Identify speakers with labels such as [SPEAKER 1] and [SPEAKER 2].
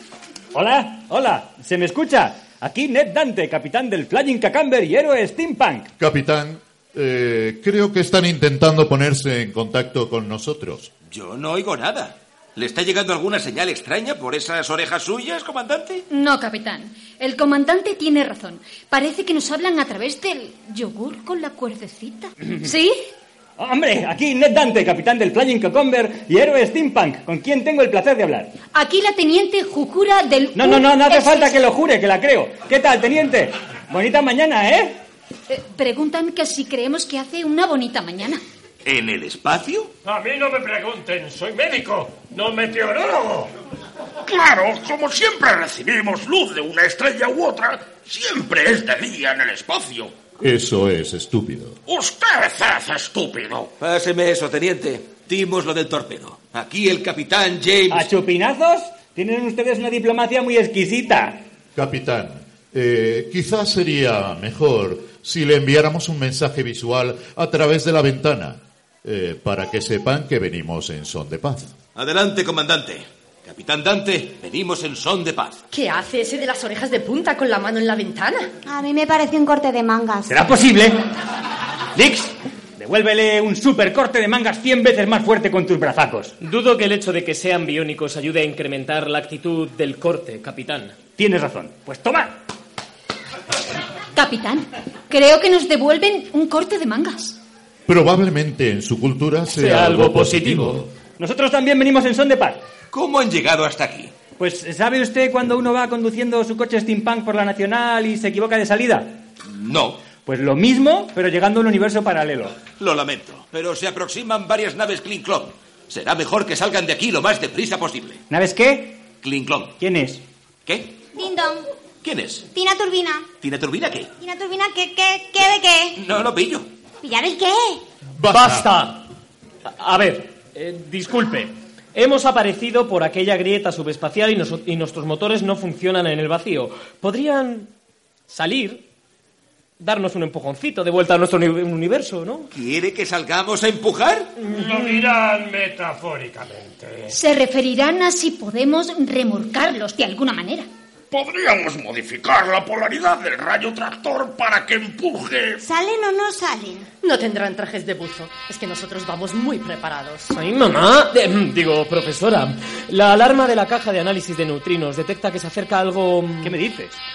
[SPEAKER 1] Hola, hola, ¿se me escucha? Aquí Ned Dante, capitán del Flying Cacamber y héroe Pues, steampunk.
[SPEAKER 2] Capitán, eh, creo que están intentando ponerse en contacto con nosotros.
[SPEAKER 3] Yo no oigo nada. ¿Le está llegando alguna señal extraña por esas orejas suyas, comandante?
[SPEAKER 4] No, capitán. El comandante tiene razón. Parece que nos hablan a través del yogur con la cuerdecita. ¿Sí?
[SPEAKER 1] Hombre, aquí Ned Dante, capitán del Flying Cacamber y héroe steampunk, con quien tengo el placer de hablar.
[SPEAKER 4] Aquí la teniente Jucura del...
[SPEAKER 1] No, no, no, no hace
[SPEAKER 4] USS.
[SPEAKER 1] falta que lo jure, que la creo. ¿Qué tal, teniente? Bonita mañana, ¿eh?
[SPEAKER 4] Eh, preguntan que si creemos que hace una bonita mañana.
[SPEAKER 3] ¿En el espacio?
[SPEAKER 5] A mí no me pregunten, soy médico, no meteorólogo.
[SPEAKER 6] Claro, como siempre recibimos luz de una estrella u otra, siempre es de día en el espacio.
[SPEAKER 2] Eso es estúpido.
[SPEAKER 6] Usted es estúpido.
[SPEAKER 3] Páseme eso, teniente. Dimos lo del torpedo. Aquí el capitán James.
[SPEAKER 1] ¿A chupinazos? Tienen ustedes una diplomacia muy exquisita.
[SPEAKER 2] Capitán, eh, quizás sería mejor si le enviáramos un mensaje visual a través de la ventana, eh, para que sepan que venimos en son de paz.
[SPEAKER 3] Adelante, comandante. Capitán Dante, venimos en son de paz.
[SPEAKER 7] ¿Qué hace ese de las orejas de punta con la mano en la ventana?
[SPEAKER 8] A mí me parece un corte de mangas.
[SPEAKER 1] ¿Será posible? Dix, devuélvele un super corte de mangas 100 veces más fuerte con tus brazacos.
[SPEAKER 9] Dudo que el hecho de que sean biónicos ayude a incrementar la actitud del corte, capitán.
[SPEAKER 1] Tienes razón. Pues toma.
[SPEAKER 4] Capitán, creo que nos devuelven un corte de mangas.
[SPEAKER 2] Probablemente en su cultura sea,
[SPEAKER 1] Sea algo
[SPEAKER 2] positivo.
[SPEAKER 1] Nosotros también venimos en son de paz.
[SPEAKER 3] ¿Cómo han llegado hasta aquí?
[SPEAKER 1] Pues, ¿sabe usted cuando uno va conduciendo su coche steampunk por la nacional y se equivoca de salida?
[SPEAKER 3] No.
[SPEAKER 1] Pues lo mismo, pero llegando a un universo paralelo.
[SPEAKER 3] Lo lamento, pero se aproximan varias naves Klinklon. Será mejor que salgan de aquí lo más deprisa posible.
[SPEAKER 1] ¿Naves qué?
[SPEAKER 3] Klinklon.
[SPEAKER 1] ¿Quién es?
[SPEAKER 3] ¿Qué?
[SPEAKER 8] Ding dong.
[SPEAKER 3] ¿Quién es?
[SPEAKER 8] Tina Turbina.
[SPEAKER 3] ¿Tiene turbina qué?
[SPEAKER 8] Tina Turbina, ¿qué, qué, qué de qué?
[SPEAKER 3] No lo pillo.
[SPEAKER 8] ¿Pillar el qué?
[SPEAKER 9] ¡Basta! A a ver, eh, disculpe. Hemos aparecido por aquella grieta subespacial y, noso- y nuestros motores no funcionan en el vacío. ¿Podrían salir? Darnos un empujoncito de vuelta a nuestro uni- universo, ¿no?
[SPEAKER 3] ¿Quiere que salgamos a empujar?
[SPEAKER 5] Lo dirán metafóricamente.
[SPEAKER 4] Se referirán a si podemos remorcarlos de alguna manera.
[SPEAKER 6] Podríamos modificar la polaridad del rayo tractor para que empuje.
[SPEAKER 8] ¿Salen o no salen?
[SPEAKER 7] No tendrán trajes de buzo. Es que nosotros vamos muy preparados.
[SPEAKER 9] Ay, mamá. Eh, digo, profesora. La alarma de la caja de análisis de neutrinos detecta que se acerca algo... mm, ¿Qué
[SPEAKER 1] me dices?